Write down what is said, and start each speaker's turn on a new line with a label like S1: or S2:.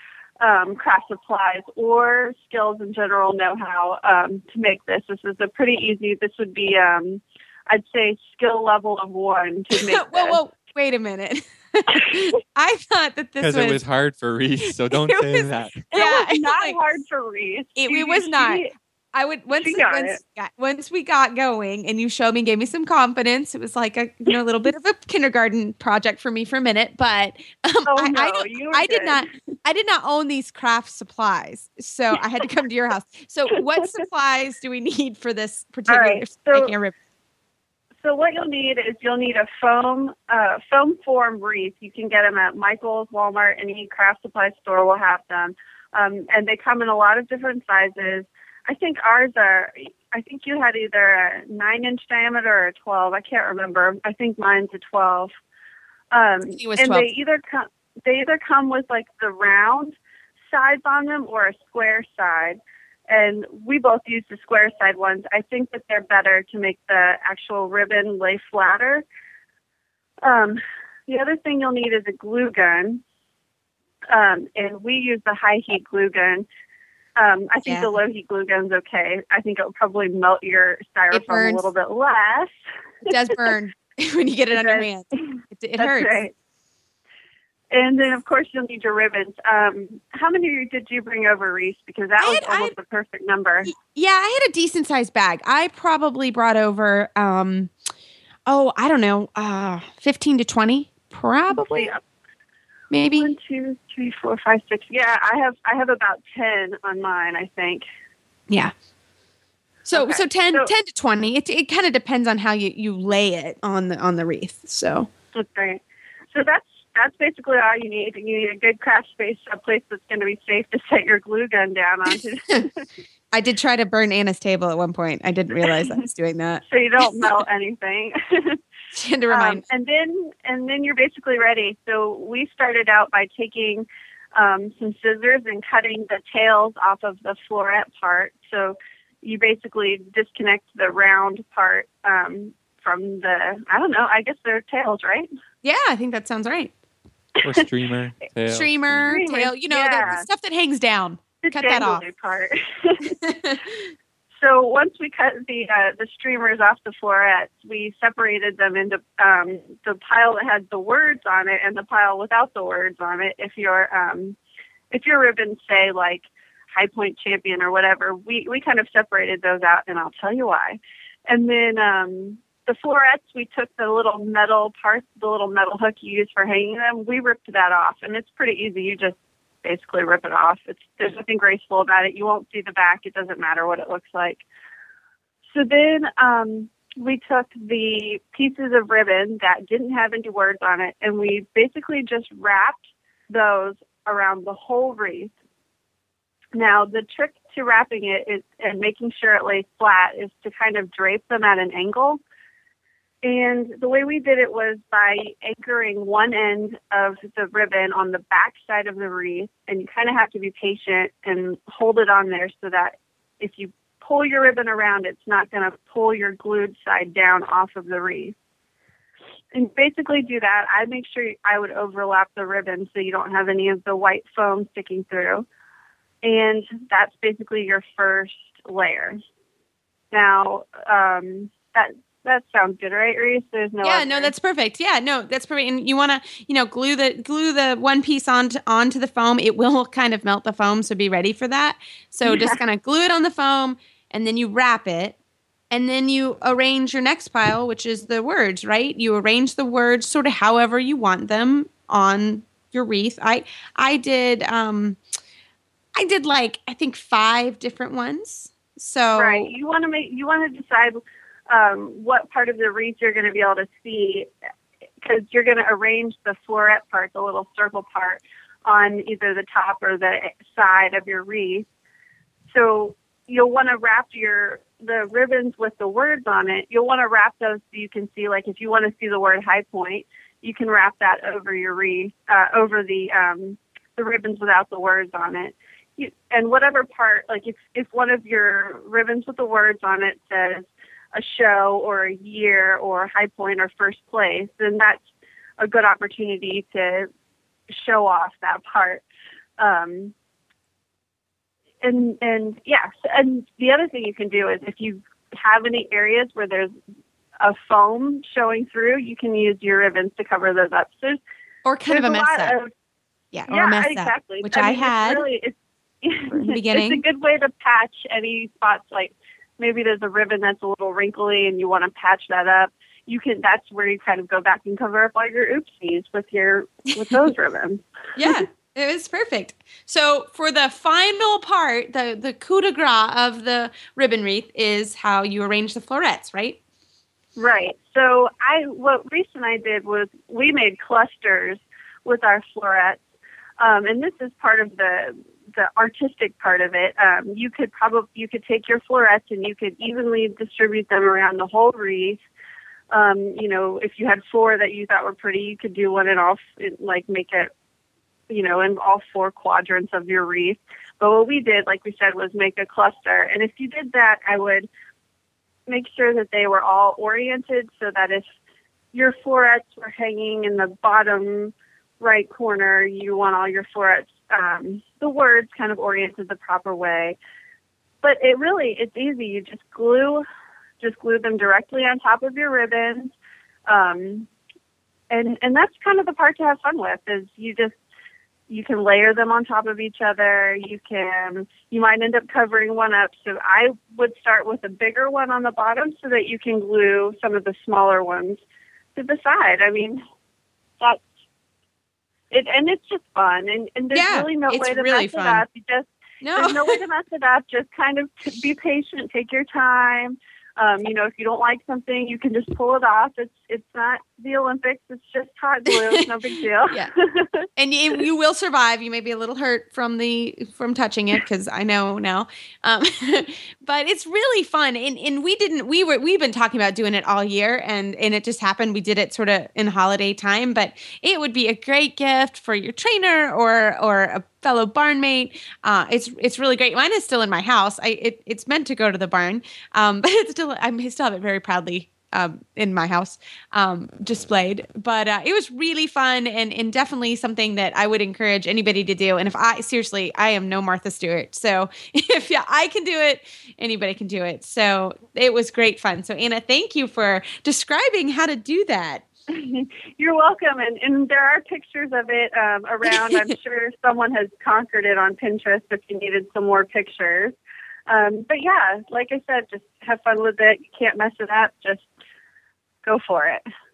S1: um, craft supplies or skills in general know-how um, to make this. This is a pretty easy. This would be, um, I'd say, skill level of one to make
S2: whoa,
S1: this.
S2: whoa, wait a minute. I thought that this
S3: Because
S2: was,
S3: it was hard for Reese, so don't say
S2: was-
S3: that.
S1: It
S2: yeah,
S1: was not
S2: like,
S1: hard for Reese.
S2: It- it was not.
S1: she-
S2: I would once once, got- once we got going and you showed me, gave me some confidence. It was like a you know a little bit of a kindergarten project for me for a minute, but um,
S1: Oh
S2: I,
S1: no,
S2: I don't-
S1: you were
S2: I did not. I did not own these craft supplies, so I had to come to your house. So, what supplies do we need for this particular
S1: right, so-
S2: making a ribbon?
S1: So what you'll need is you'll need a foam uh, foam form wreath. You can get them at Michael's, Walmart, any craft supply store will have them, um, and they come in a lot of different sizes. I think ours are. I think you had either a nine inch diameter or a twelve. I can't remember. I think mine's a twelve. Um,
S2: it was
S1: and
S2: 12.
S1: they either come they either come with like the round sides on them or a square side and we both use the square side ones. I think that they're better to make the actual ribbon lay flatter. Um, the other thing you'll need is a glue gun, um, and we use the high heat glue gun. Um, I think
S2: Yeah.
S1: the low heat glue gun's okay. I think it'll probably melt your styrofoam a little bit less.
S2: It does burn when you get it on your
S1: does.
S2: hand. It, it hurts.
S1: right. And then, of course, you'll need your ribbons. Um, how many did you bring over, Reese? Because that
S2: I
S1: was
S2: had-
S1: almost the perfect number.
S2: Yeah, I had a decent sized bag. I probably brought over, um, oh, I don't know, uh, fifteen to twenty, probably,
S1: Yeah.
S2: maybe.
S1: One, two, three, four, five, six. Yeah, I have I have about ten on mine. I think.
S2: Yeah. So
S1: Okay,
S2: so 10,
S1: so-
S2: 10 to twenty. It it kind of depends on how you you lay it on the on the wreath. So
S1: That's great. So that's that's basically all you need. You need a good craft space, a place that's going to be safe to set your glue gun down onto,
S2: I did try to burn Anna's table at one point. I didn't realize I was doing that.
S1: so you don't melt anything.
S2: She had to remind.
S1: Um, and then and then you're basically ready. So we started out by taking um, some scissors and cutting the tails off of the floret part. So you basically disconnect the round part um, from the I don't know. I guess they're tails, right?
S2: yeah, I think that sounds right.
S3: Or streamer. tail.
S2: Streamer,
S1: Streamer,
S2: tail, you know, the- the, stuff that hangs down.
S1: The
S2: Cut that off.
S1: part. so once we cut the uh, the streamers off the florets, we separated them into um, the pile that had the words on it and the pile without the words on it. If your um, if your ribbons say like High Point Champion or whatever, we we kind of separated those out, and I'll tell you why. And then um, the florets, we took the little metal parts, the little metal hook you use for hanging them. We ripped that off, and it's pretty easy. You just basically rip it off. It's there's nothing graceful about it. You won't see the back. It doesn't matter what it looks like. So then um, we took the pieces of ribbon that didn't have any words on it, and we basically just wrapped those around the whole wreath. Now the trick to wrapping it is and making sure it lays flat is to kind of drape them at an angle. And the way we did it was by anchoring one end of the ribbon on the back side of the wreath, and you kind of have to be patient and hold it on there so that if you pull your ribbon around, it's not going to pull your glued side down off of the wreath. And basically do that. I make sure I would overlap the ribbon so you don't have any of the white foam sticking through. And that's basically your first layer. Now, um, that that sounds good, right, Reese? There's no.
S2: yeah,
S1: other-
S2: no, that's perfect. Yeah, no, that's perfect. And you want to, you know, glue the glue the one piece onto onto the foam. It will kind of melt the foam, so be ready for that. So just kind of glue it on the foam, and then you wrap it, and then you arrange your next pile, which is the words. Right? You arrange the words sort of however you want them on your wreath. I I did um, I did like I think five different ones. So
S1: right. You want to make you want to decide um, what part of the wreath you're going to be able to see because you're going to arrange the floret part, the little circle part, on either the top or the side of your wreath. So you'll want to wrap your the ribbons with the words on it. You'll want to wrap those so you can see, like, if you want to see the word High Point, you can wrap that over your wreath, uh, over the um, the ribbons without the words on it. You, and whatever part, like if if one of your ribbons with the words on it says a show or a year or High Point or first place, then that's a good opportunity to show off that part. Um, and and yes, and the other thing you can do is if you have any areas where there's a foam showing through, you can use your ribbons to cover those up. So
S2: or kind of a mess up.
S1: of
S2: yeah, or
S1: yeah,
S2: a mess up,
S1: exactly.
S2: which I,
S1: mean, it's
S2: had.
S1: Really, it's,
S2: in the beginning.
S1: it's a good way to patch any spots. Like maybe there's a ribbon that's a little wrinkly, and you want to patch that up. You can. That's where you kind of go back and cover up all your oopsies with your with those ribbons.
S2: yeah, it was perfect. So for the final part, the the coup de grace of the ribbon wreath is how you arrange the florets, right?
S1: Right. So I what Reese and I did was we made clusters with our florets, um, and this is part of the the artistic part of it. Um, you could probably you could take your florets and you could evenly distribute them around the whole wreath. Um, you know, if you had four that you thought were pretty, you could do one in all like make it, you know, in all four quadrants of your wreath. But what we did, like we said, was make a cluster. And if you did that, I would make sure that they were all oriented so that if your florets were hanging in the bottom right corner, you want all your florets, um, the words kind of oriented the proper way. But it really, it's easy. You just glue, just glue them directly on top of your ribbons. Um, and, and that's kind of the part to have fun with is you just you can layer them on top of each other. You can, you might end up covering one up. So I would start with a bigger one on the bottom so that you can glue some of the smaller ones to the side. I mean, that's it, and it's just fun. And, and there's
S2: Yeah,
S1: really no way to
S2: really
S1: mess
S2: fun.
S1: it up. You just,
S2: No,
S1: there's no way to mess it up. Just kind of be patient, take your time. Um, you know, if you don't like something, you can just pull it off. It's it's not the Olympics. It's just hot glue. It's no big deal.
S2: Yeah. and you, you will survive. You may be a little hurt from the from touching it because I know now, um, but it's really fun. And and we didn't we were we've been talking about doing it all year, and and it just happened. We did it sort of in holiday time, but it would be a great gift for your trainer or or a fellow barnmate. Uh, it's it's really great. Mine is still in my house. I it, it's meant to go to the barn, um, but it's still I'm, I still have it very proudly um, in my house um, displayed. But uh, it was really fun and, and definitely something that I would encourage anybody to do. And if I seriously, I am no Martha Stewart, so if yeah, I can do it, anybody can do it. So it was great fun. So Anna, thank you for describing how to do that.
S1: You're welcome. And, and there are pictures of it um, around. I'm sure someone has conquered it on Pinterest if you needed some more pictures. Um, but yeah, like I said, just have fun with it. You can't mess it up. Just go for it.